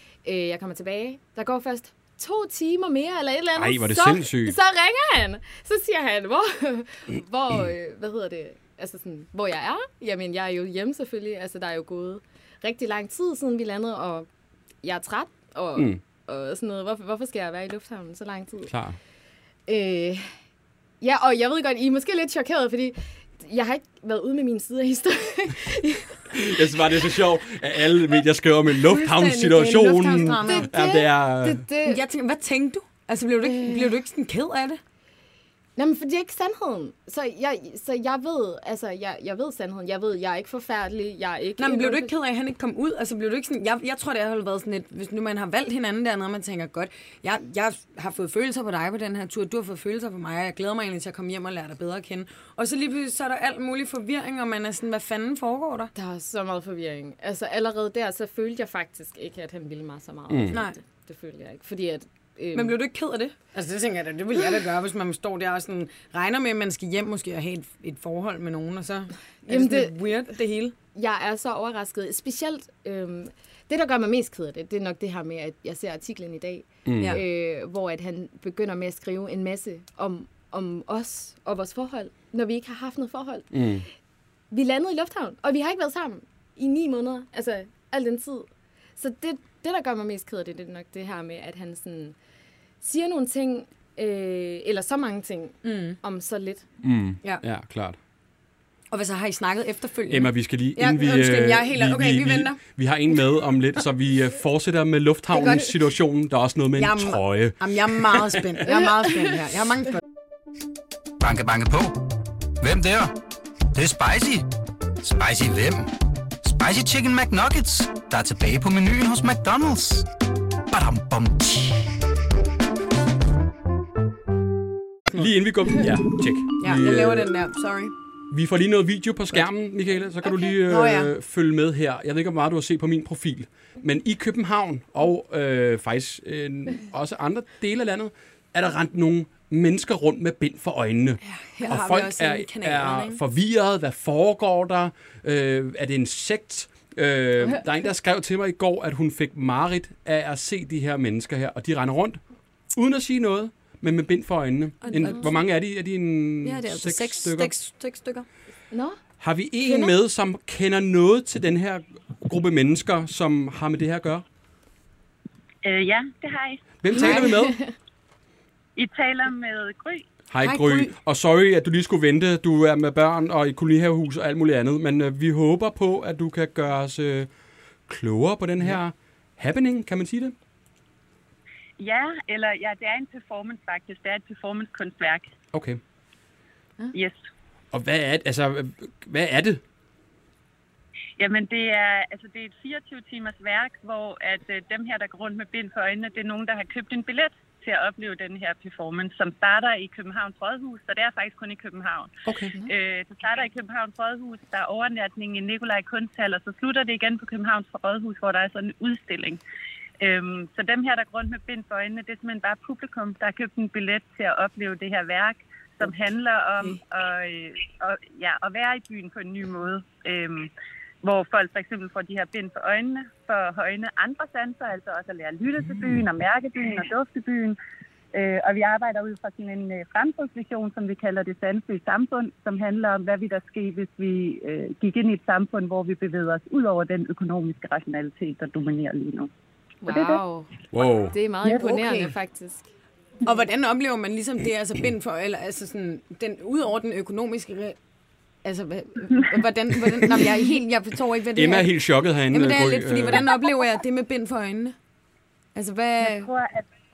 Øh, jeg kommer tilbage. Der går først to timer mere, eller et eller andet. Ej, hvor er det så, sindssygt. Så ringer han. Så siger han, hvor, hvor øh, hvad hedder det, altså sådan, hvor jeg er. Jamen, jeg er jo hjemme selvfølgelig. Altså, der er jo gået rigtig lang tid, siden vi landede, og jeg er træt, og, mm. og sådan noget. Hvorfor, hvorfor skal jeg være i lufthavnen så lang tid? Klar. Øh, ja, og jeg ved godt, I er måske lidt chokeret, fordi jeg har ikke været ude med min side af historien. Jeg synes bare, det er så sjovt, at alle medier skriver om en lufthavnssituation. Det er en lufthavnsdrama. Det- Ja, det er... Det, det, Jeg tænker, hvad tænkte du? Altså, blev du ikke, blev du ikke sådan ked af det? Nej, men for det er ikke sandheden. Så jeg, så jeg ved, altså, jeg, jeg ved sandheden. Jeg ved, jeg er ikke forfærdelig. Jeg er ikke... Nej, men blev du ikke ked af, at han ikke kom ud? Altså, blev du ikke sådan... Jeg, jeg tror, det har været sådan lidt... Hvis nu man har valgt hinanden dernede, og man tænker, godt, jeg, jeg har fået følelser på dig på den her tur, du har fået følelser på mig, og jeg glæder mig egentlig til at komme hjem og lære dig bedre at kende. Og så lige pludselig, så er der alt mulig forvirring, og man er sådan, hvad fanden foregår der? Der var så meget forvirring. Altså, allerede der, så følte jeg faktisk ikke, at han ville mig så meget. Mm. Nej. Det, det følte jeg ikke. Fordi at... Øh, Men blev du ikke ked af det? Altså, det tænker jeg da, det ville jeg da gøre, hvis man står der og sådan regner med, at man skal hjem måske og have et, et forhold med nogen, og så er Jamen, Jamen, det, sådan det- lidt weird, det hele. jeg er så overrasket. Specielt, øhm, det der gør mig mest ked af det, det er nok det her med, at jeg ser artiklen i dag, mm. Ja. øh, hvor at han begynder med at skrive en masse om, om os og vores forhold, når vi ikke har haft noget forhold. Mm. Vi landede i lufthavn, og vi har ikke været sammen i ni måneder, altså al den tid. Så det, det der gør mig mest ked af det, det er nok det her med, at han sådan siger nogle ting, øh, eller så mange ting, mm. om så lidt. Mm. Ja. ja, klart. Og hvad så har I snakket efterfølgende? Emma, vi skal lige... Ja, inden vi, undskyld, øh, jeg er helt- okay, vi venter. Vi, vi har en med om lidt, så vi øh, fortsætter med lufthavnens situation. Der er også noget med en Jamen. Mm. trøje. Jamen, jeg er meget spændt. Jeg er meget spændt her. Jeg har mange spørgsmål. Banke, banke på. Hvem der? Det, det er spicy. Spicy hvem? Spicy Chicken McNuggets, der er tilbage på menuen hos McDonald's. Badum, bom, tji. Lige inden vi går... Ja, tjek. Ja, vi, jeg øh, laver den der. Sorry. Vi får lige noget video på skærmen, Michaela, så kan okay. du lige øh, Nå ja. følge med her. Jeg ved ikke, hvor meget du har set på min profil, men i København og øh, faktisk øh, også andre dele af landet, er der rent nogle mennesker rundt med bind for øjnene. her og har vi folk også er, en kanal, er ikke? forvirret. Hvad foregår der? Øh, er det en sekt? Øh, der er en, der skrev til mig i går, at hun fik mareridt af at se de her mennesker her, og de render rundt uden at sige noget, men med bind for øjnene. En, hvor mange er de? Er de en Ja, det er altså seks, seks stykker? stykker. Seks, seks stykker. Nå? Har vi en Kender? med, som kender noget til den her gruppe mennesker, som har med det her at gøre? Øh, ja, det har I. Hvem taler vi med? I taler med Gry. Hej Hej, Gry, Gry. og sorry, at du lige skulle vente. Du er med børn og i kolonihavehus og alt muligt andet, men øh, vi håber på, at du kan gøre os øh, klogere på den her happening, kan man sige det? Ja, eller ja, det er en performance faktisk. Det er et performancekunstværk. Okay. Yes. Og hvad er, det- altså, øh, hvad er det? Jamen, det er, altså, det er et 24-timers værk, hvor at, øh, dem her, der går rundt med bind for øjnene, det er nogen, der har købt en billet til at opleve den her performance, som starter i Københavns Rådhus, så det er faktisk kun i København. Okay. Øh, det starter i Københavns Rådhus, der er overnatning i Nikolaj Kunsthal, og så slutter det igen på Københavns Rådhus, hvor der er sådan en udstilling. Øhm, så dem her, der går rundt med bind for øjnene, det er simpelthen bare publikum, der har købt en billet til at opleve det her værk, som handler om at, øh, at, ja, at være i byen på en ny måde. Øhm, hvor folk for eksempel får de her bind for øjnene, for at højne andre sanser, altså også at lære at lytte til byen, og mærke byen, og dufte byen. Øh, og vi arbejder ud fra sådan en øh, fremtidsvision, som vi kalder det sandslige samfund, som handler om, hvad vi der ske, hvis vi øh, gik ind i et samfund, hvor vi bevæger os ud over den økonomiske rationalitet, der dominerer lige nu. Wow. Wow. Det er meget imponerende, okay. faktisk. Og hvordan oplever man ligesom det, altså bind for, eller altså sådan, den, ud over den økonomiske, re- altså, hvad- hvordan, hvordan, nej, jeg er helt, jeg forstår ikke, hvad det Emma er. er helt chokket herinde. Jamen, det er øh, Gry. lidt, fordi Øh, hvordan oplever jeg det med bind for øjnene? Altså, hvad, Jeg tror, at